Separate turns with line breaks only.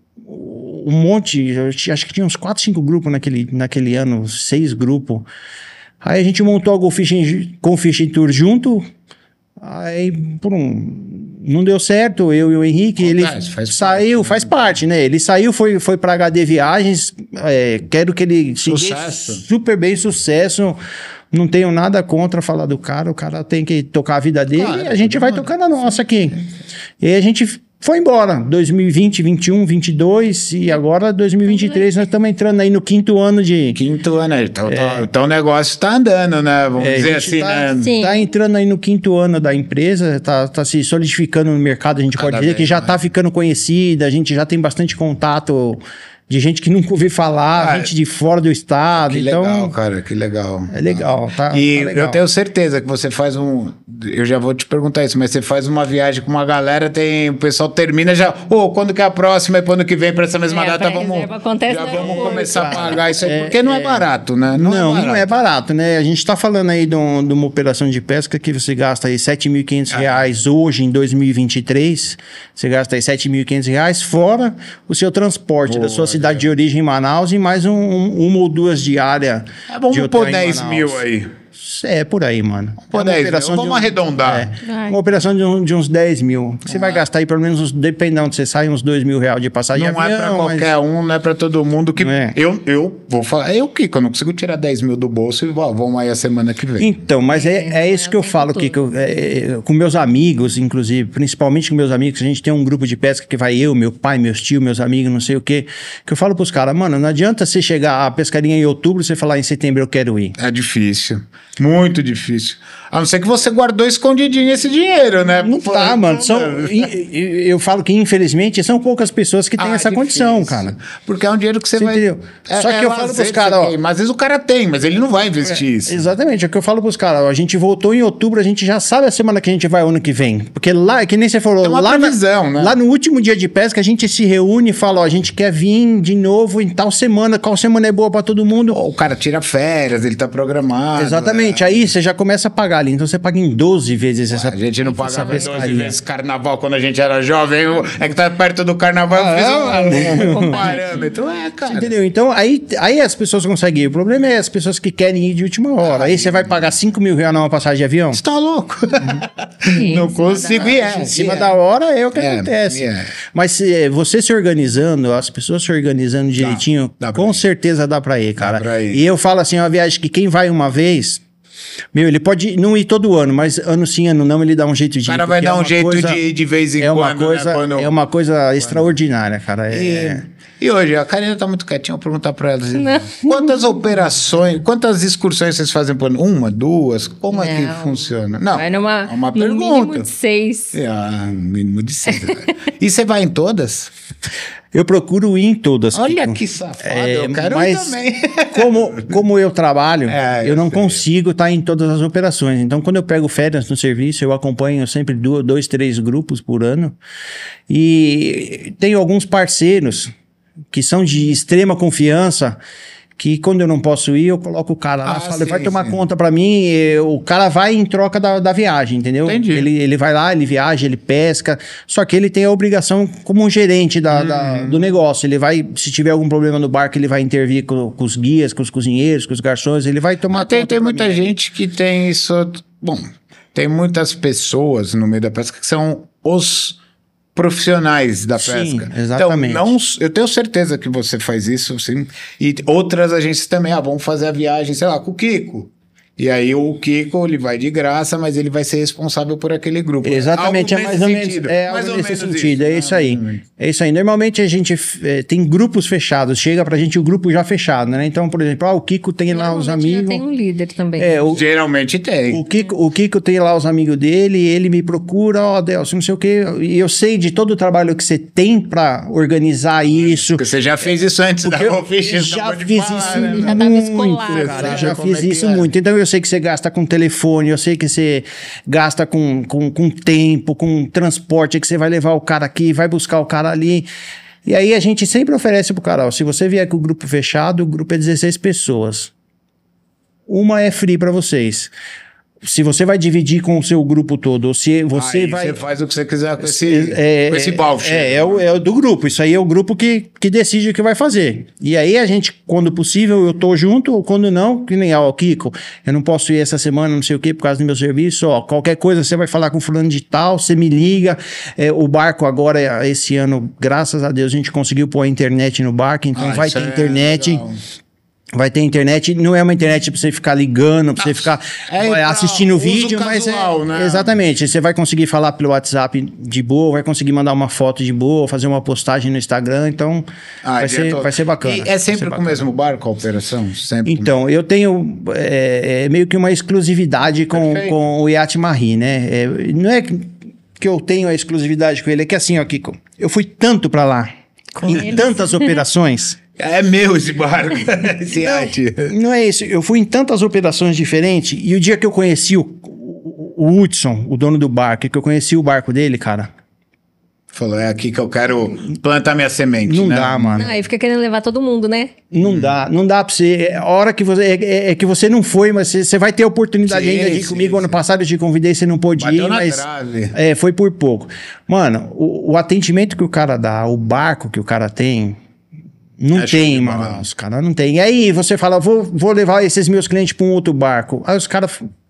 um monte, eu ti- acho que tinha uns 4, 5 grupos naquele, naquele ano, seis grupos. Aí a gente montou a Go Fishing, ju- Go Fishing Tour junto. Aí, por um... Não deu certo, eu e o Henrique, ele
Acontece, faz
saiu, faz
Uhum.
parte, né? Ele saiu, foi, foi pra HD Viagens, é, quero que ele se dê
Sucesso.
super bem, sucesso. Não tenho nada contra falar do cara, o cara tem que tocar a vida dele
Claro,
e a gente
todo
vai
mundo.
tocando a nossa aqui. E a gente foi embora, 2020, 21, 22 um, e agora 2023 nós estamos entrando aí no quinto ano de...
Quinto ano, aí, então, então o negócio tá andando, né? Vamos
É, a
dizer
gente
assim,
tá,
né?
Sim.
tá entrando aí no quinto ano da empresa, tá, tá se solidificando no mercado, a gente
Cada
pode dizer, que
vez
já
mais.
tá ficando conhecida, a gente já tem bastante contato de gente que nunca ouviu falar,
Ah,
gente de fora do estado,
Que
então...
legal, cara, que legal.
É legal, tá?
E
tá legal.
eu tenho certeza que você faz um. Eu já vou te perguntar isso, mas você faz uma viagem com uma galera, tem, o pessoal termina já. Ô, quando que é a próxima? E quando que vem pra essa mesma
É, a
data? Vamos,
pré-reserva acontece
já
no
vamos
aeroporto.
começar a pagar isso aí, porque não é, barato, né?
Não, não é, barato. né? A gente tá falando aí de, um- de uma operação de pesca que você gasta aí R$ 7.500
Ah.
reais hoje em 2023. Você gasta aí R$ 7.500 reais fora o seu transporte da sua
é.
cidade de origem em Manaus e mais um, um- uma ou duas diárias
É, vamos
de hotel
pôr
em
10
Manaus.
mil aí.
É, por aí, mano.
Pô,
é
10 mil.
operação de
Vamos arredondar. é.
É,
Vai.
uma operação de, um- de uns 10 mil. Você vai gastar aí pelo menos, uns, dependendo, você sai uns 2 mil reais de passagem
Não
de
é pra
avião, mas-
qualquer um, não é pra todo mundo que.
Não é.
Eu, eu vou falar, eu, Kiko, eu não consigo tirar 10 mil do bolso e vó, vamos aí a semana que vem.
Então, mas é, é
é
isso que
o
eu
tempo
falo,
todo.
que, que eu- é, é, com meus amigos, inclusive, principalmente com meus amigos, a gente tem um grupo de pesca que vai eu, meu pai, meus tios, meus amigos, não sei o quê, que eu falo pros caras, mano, não adianta você chegar à pescaria em outubro e você falar em setembro eu quero ir.
É difícil. Muito difícil. A não ser que você guardou escondidinho esse dinheiro, né?
Não
Pô,
tá, mano. São,
dá.
e- e- eu falo que, infelizmente, são poucas pessoas que têm
Ah,
essa
difícil.
condição, cara.
Porque é um dinheiro que você,
Você
vai.
entendeu?
É,
Só que
é
eu falo
lazer
pros
que
caras,
você
ó.
tem, Mas às vezes o cara tem, mas ele não vai investir isso.
Exatamente, é o que eu falo pros caras. ó, A gente voltou em outubro, a gente já sabe a semana que a gente vai ano que vem. Porque lá, é que nem você falou,
Tem uma
lá, na-
previsão, né?
lá no último dia de pesca, a gente se reúne e fala, ó, a gente quer vir de novo em tal semana, qual semana é boa pra todo mundo.
O né? cara tira férias, ele tá programado.
Exatamente, aí você já começa a pagar ali. Então você paga em 12 vezes essa.
A gente não
essa
pagava 12
pescaria.
vezes carnaval quando a gente era jovem. eu- É que tá perto do carnaval, eu fiz um, um parâmetro. É, cara.
Entendeu? Então, aí, aí as pessoas conseguem ir. O problema é as pessoas que querem ir de última hora. Aí você vai pagar 5 mil reais numa passagem de avião?
Você tá louco? não consigo. E é,
em cima
e é.
da hora é o que
É,
acontece.
é.
Mas se, eh, você se organizando, as pessoas se organizando direitinho,
dá pra
com
ir.
certeza dá pra ir, cara.
pra ir.
E eu falo assim, é uma viagem que quem vai uma vez, meu, ele pode não ir todo ano, mas ano sim, ano não, ele dá um jeito de
O cara
ir,
vai
porque
dar
é
um
uma
jeito
coisa-
de, de vez em
é uma
quando. né,
coisa,
quando-
É uma coisa extraordinária, cara. É-
E, e hoje, a Karina tá muito quietinha, eu vou perguntar pra ela. assim, Quantas operações, quantas excursões vocês fazem por ano? Uma, duas? Como é que
Não.
funciona? Não,
Vai numa,
é uma
no mínimo
pergunta.
de seis.
É, ah, mínimo de seis. né? e você vai em todas?
Eu procuro ir em todas.
Olha
Kiko.
que safado,
É,
eu quero ir
mas
também.
Como, como eu trabalho,
É,
eu,
eu
não
sei.
consigo estar em todas as operações. Então, quando eu pego férias no serviço, eu acompanho sempre du- dois, três grupos por ano. E tenho alguns parceiros que são de extrema confiança. Que quando eu não posso ir, eu coloco o cara lá
Ah,
e falo,
sim,
vai tomar
sim.
conta pra mim. e o cara vai em troca da, da viagem, entendeu?
Entendi.
Ele, ele vai lá, ele viaja, ele pesca. Só que ele tem a obrigação como um gerente da- da-
Uhum.
do negócio. Ele vai, se tiver algum problema no barco, ele vai intervir com, com os guias, com os cozinheiros, com os garçons. Ele vai tomar.
Mas Ah, tem,
conta
tem
pra
muita
mim.
gente que tem isso. Bom, tem muitas pessoas no meio da pesca que são os profissionais da
Sim,
pesca.
exatamente.
Então, não, s- eu tenho certeza que você faz isso, sim. E outras agências também. Ah, vamos fazer a viagem, sei lá, com o Kiko. E aí o Kiko, ele vai de graça, mas ele vai ser responsável por aquele grupo.
Exatamente, é
Algo
mais
nesse
ou menos.
sentido.
É
Mais
algo
ou
nesse
menos
sentido, é isso aí. É isso aí. Normalmente a gente eh, tem grupos fechados, chega pra gente o grupo já fechado, né? Então, por exemplo, ah, o Kiko tem lá
Normalmente
os
já
amigos.
tem um líder também.
É, o,
Geralmente tem.
o Kiko, o Kiko tem lá os amigos dele, ele me procura, ó, Delcio, não sei o quê. E eu sei de todo o trabalho que você tem pra organizar isso.
Porque você já fez isso antes
Porque
da então
eu
Golfish.
já fiz isso
né, Já tava
muito,
escolado,
cara,
né?
eu já
Como é
fiz
que
isso
era?
muito. Então eu sei que você gasta com telefone, eu sei que você gasta com, com, com tempo, com transporte, que você vai levar o cara aqui, vai buscar o cara ali. E aí a gente sempre oferece pro cara, ó, se você vier com o grupo fechado, o grupo é 16 pessoas. Uma é free pra vocês. Se você vai dividir com o seu grupo todo, ou se você
Aí
vai
Você faz o que você quiser com esse,
é,
com esse né?
é,
voucher.
É, é o, é o do grupo. Isso aí é o grupo que, que decide o que vai fazer. E aí a gente, quando possível, eu tô junto, ou quando não, que nem ó, Kiko, eu não posso ir essa semana, não sei o quê, por causa do meu serviço, ó, qualquer coisa você vai falar com fulano de tal, você me liga. É, o barco agora, esse ano, graças a Deus, a gente conseguiu pôr a internet no barco, então
Ah,
vai
isso
ter
é
internet.
legal.
Vai ter internet, não é uma internet pra você ficar ligando, pra você ficar
é,
eh,
pra
assistindo o
uso
vídeo, mas é-
casual, né?
exatamente, você vai conseguir falar pelo WhatsApp de boa, vai conseguir mandar uma foto de boa, fazer uma postagem no Instagram, então
Ah,
vai,
adiantou.
ser, vai ser bacana.
E é
vai ser
sempre com o
bacana.
mesmo barco a operação? Sempre com-
Então, eu tenho é, é, meio que uma exclusividade com,
Perfeito.
com o Iate Marie, né? É, não é que que eu tenho a exclusividade com ele, é que assim, ó, Kiko, eu fui tanto pra lá,
Com
em
eles.
tantas operações.
É meu esse barco, esse iate.
Não é isso. Eu fui em tantas operações diferentes e o dia que eu conheci o, o, o Hudson, o dono do barco, que eu conheci o barco dele, cara,
Falou, é aqui que eu quero plantar minha semente,
não
né?
dá, mano.
Não, aí fica querendo levar todo mundo, né?
Não
Uhum.
dá, não dá pra você. é A hora que você. É, é- é que você não foi, mas você, você vai ter a oportunidade
Sim,
ainda de ir
sim,
comigo. Ano
sim.
passado eu te convidei, você não pôde
Bateu
ir,
na
mas.
trave.
É, foi por pouco. Mano, o, o atendimento que o cara dá, o barco que o cara tem. Não
É show
tem,
de
mano.
bola.
Os caras não tem. E aí você fala, vou, vou levar esses meus clientes pra um outro barco. Aí os caras